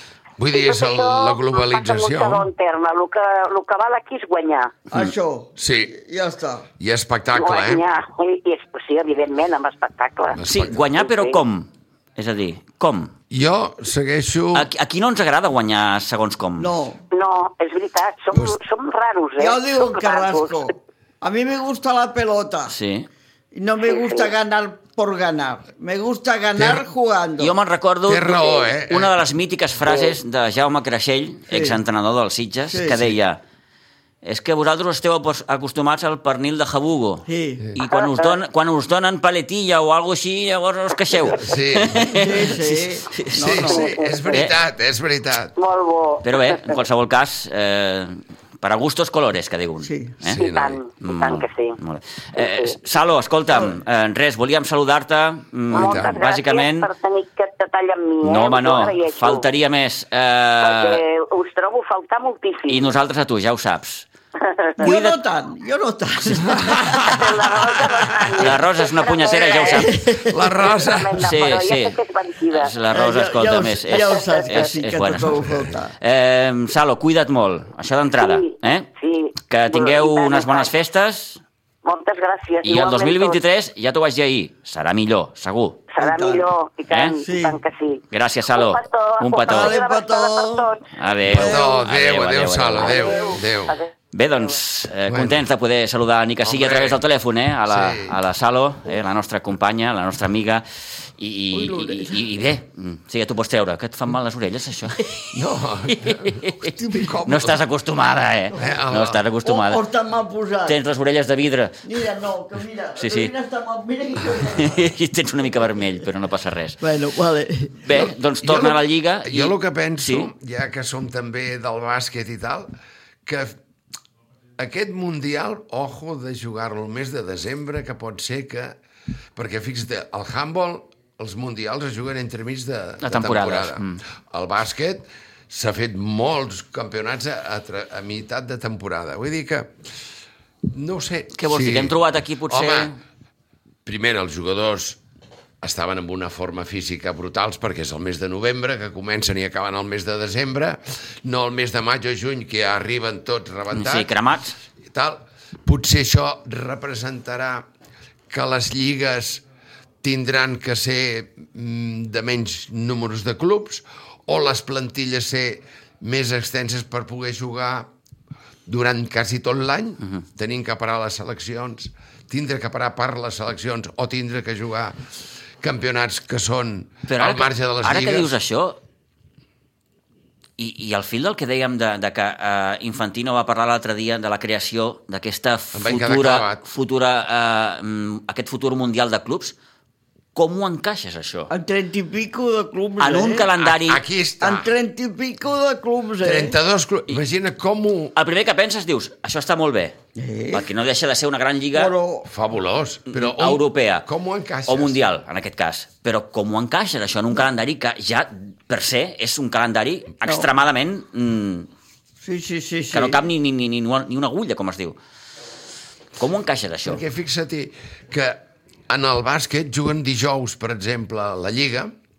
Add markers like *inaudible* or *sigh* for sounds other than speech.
Vull dir, és el, la Passa en un globalització. segon terme. El que, el que val aquí és guanyar. Això, Sí, ja està. i espectacle, eh? guanyar. I, i, és- sí, evidentment, amb espectacle. Sí, guanyar, però com? És a dir, com? Jo segueixo... Aquí, aquí no ens agrada guanyar segons com. No, No, és veritat, som, Pues- som raros, eh? ja ho diu Som el Carrasco. raros. *laughs* A mi me gusta la pelota. Sí. Y No me gusta ganar por ganar. Me gusta ganar Tiene- jugando. Jo me'n recordo Té raó, eh? una de les mítiques frases de Jaume Creixell, exentrenador dels Sitges, Sí, que sí. deia és que vosaltres esteu apos- acostumats al pernil de jabugo. Sí. I quan us, don, quan us donen paletilla o alguna així, llavors us queixeu. *laughs* Sí, Sí, sí. sí, No, no. sí, és veritat, és veritat. Molt bo. Però bé, en qualsevol cas, eh, per a gustos colores, que diuen. Sí. Eh? Sí, I tant, i tant que sí. Mm, Molt bé. Eh, Salo, escolta'm, eh, res, volíem saludar-te. Mm, Moltes gràcies Bàsicament, per tenir aquest detall amb mi. Eh? no, home, Us ho no, agraeixo, faltaria més. Eh, Perquè us trobo a faltar moltíssim. *laughs* I nosaltres a tu, ja ho saps. Yo no tan, yo no tan. La Rosa Fernández. La Rosa és una punyacera, ja ho saps. La Rosa... *laughs* Tremenda, Sí, però sí. Ja sé que és mentida. La Rosa, Ja- ja escolta, ho- més. ja ho saps que sí, que bona. tot ho falta. Eh, Salo, cuida't molt, això d'entrada. Sí, eh? sí. Que tingueu Bueno, i tant, unes i bones tant. festes Moltes gràcies. i el igualment 2023, ja t'ho vaig dir ahir, serà millor, segur. tot. doncs, Serà I tant. millor, i tant, Eh? i tant que sí. Gràcies, Salo. Un petó. Un petó. i una Adéu, petó. abraçada per tots. Adéu. Perdó, adéu, adéu, Salo, adéu, adéu. Adéu. Bé, doncs, eh, contents de poder saludar ni que sigui a Hombre. través del telèfon, eh, a la, Sí. a la Salo, eh, la nostra companya, la nostra amiga, i, i, Ui, l'orella. i, i, i bé, mm, sí, ja t'ho pots treure, que et fan mal les orelles, *laughs* això. No, hosti, com- No estàs acostumada, eh? a la- No estàs O, acostumada. Oh, o està mal posat. Tens les orelles de vidre *laughs* Mira, no, que mira. Sí, Sí, sí. sí. Mira, està mal, mira que... i tens una mica vermell, però no passa res. Bueno, vale. Bé, doncs Jo torna lo- a la Lliga. i- Jo el que penso, Sí, ja que som també del bàsquet i tal, que Aquest Mundial, ojo de jugar-lo el mes de desembre, que pot ser que... Perquè fixa't, el handball, els Mundials es juguen entremig de, de temporades, temporada. mm. El bàsquet s'ha fet molts campionats a, a, tra- a meitat de temporada. Vull dir que... No ho sé. Què vols dir, que hem trobat aquí potser- Home, primer, els jugadors estaven amb una forma física brutals perquè és el mes de novembre, que comencen i acaben el mes de desembre, no el mes de maig o juny, que ja arriben tots rebentats Mm, Sí, cremats. i tal. Potser això representarà que les lligues tindran que ser mm, de menys números de clubs o les plantilles ser més extenses per poder jugar durant quasi tot l'any, uh Mhm. -huh. tenint que parar les seleccions, tindre que parar per les seleccions o tindre que jugar campionats que són Però ara, al marge de les ara lligues. que dius això, i, i al fil del que dèiem de, de que uh, Infantino va parlar l'altre dia de la creació d'aquesta Em vaig quedar futura, clavat. futura uh, aquest futur mundial de clubs, com ho encaixes, això? En 30 i pico de clubs, En un Ah, eh? calendari... A- Aquí està. En 30 i pico de clubs, eh? 32 clubs. Imagina com ho... El primer que penses dius, això està molt bé, Eh? perquè no deixa de ser una gran lliga Però Fabulós. Però on, europea. Com ho encaixes? O mundial, en aquest cas. Però com ho encaixes, això, en un calendari que ja, per se, és un calendari extremadament... Mm, Sí, sí, sí. sí. que no cap ni, ni, ni, ni ni una agulla, com es diu. Com ho encaixes, això? Perquè fixa-t'hi que en el bàsquet juguen dijous, per exemple, la Lliga